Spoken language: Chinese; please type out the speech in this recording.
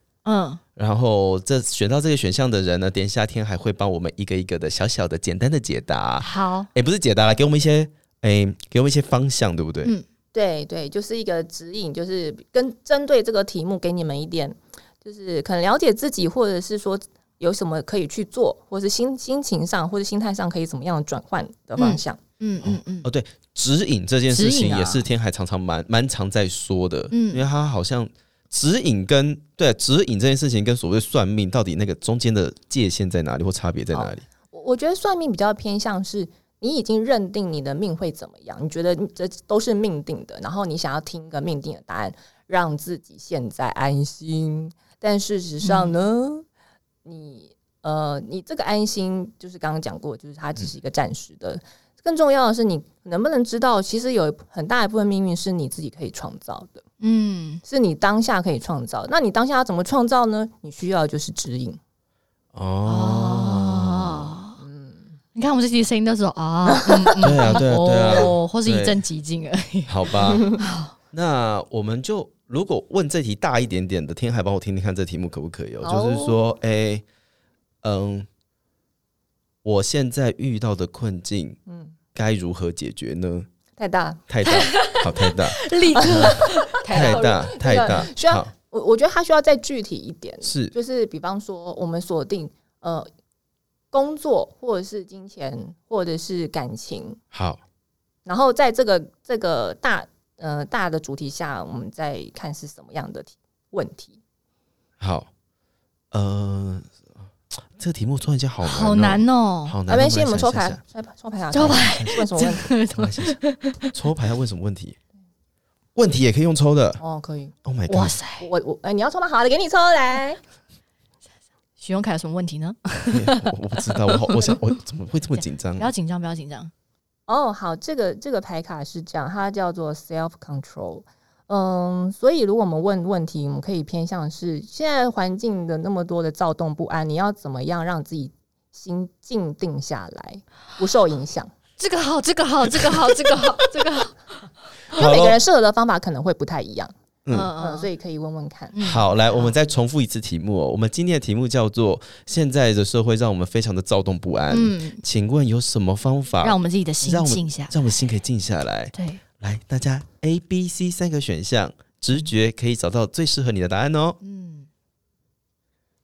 嗯，然后这选到这个选项的人呢，等一下天海会帮我们一个一个的小小的简单的解答，好，哎，不是解答了，给我们一些，哎，给我们一些方向，对不对？嗯对对，就是一个指引，就是跟针对这个题目给你们一点，就是可能了解自己，或者是说有什么可以去做，或是心心情上或者心态上可以怎么样转换的方向。嗯嗯嗯，哦，对，指引这件事指情引啊也是天海常常蛮蛮常在说的，嗯因为他好像指引跟对指引这件事情跟所谓算命到底那个中间的界限在哪里或差别在哪里？我我觉得算命比较偏向是你已经认定你的命会怎么样，你觉得这都是命定的，然后你想要听一个命定的答案，让自己现在安心。但事实上呢，你呃，你这个安心就是刚刚讲过，就是它只是一个暂时的。更重要的是，你能不能知道，其实有一很大一部分命运是你自己可以创造的，嗯，是你当下可以创造。那你当下要怎么创造呢？你需要的就是指引。哦，哦，你看我们这集声音都是啊，嗯嗯对啊对啊对啊哦，或是一对阵寂静而已。好吧，那我们就如果问这题大一点点的，天海帮我听听看这题目可不可以、哦？好就是说，哎、嗯，我现在遇到的困境嗯，该如何解决呢？太大，太大，好，太大， 立刻，太大，太大，需要好我我觉得它需要再具体一点，是就是比方说我们锁定呃工作或者是金钱或者是感情，好，然后在这个这个大呃大的主题下，我们再看是什么样的题问题。好，呃，这题目突然间好难、好，难哦，好那难。边先我我们抽想一牌下，抽牌，抽牌啊，抽牌问什么 问题？我来想想抽牌要问什么问题？问题也可以用抽的。哦，可以， Oh my 哇 god！塞，我我哎、你要抽吗？好的，给你抽来。许荣凯有什么问题呢？ 嗯我我不知道，我好，我想我怎么会这么紧张啊不？要紧张，不要紧张。哦，好，这个这个牌卡是这样，它叫做 self control。嗯，所以如果我们问问题，我们可以偏向是现在环境的那么多的躁动不安，你要怎么样让自己心静定下来，不受 影响？这个好，这个好，这个好，这个好，这个好。因为每咯个人适合的方法可能会不太一样，嗯嗯，所以以可以问问看。好，来，我们再重复一次题目、哦。我们今天的题目叫做“现在的社会让我们非常的躁动不安”。嗯，请问有什么方法让我们自己的心让我们静下。让我们心可以静下来？对，来，大家 A、B、C 三个选项，直觉可以找到最适合你的答案哦。嗯，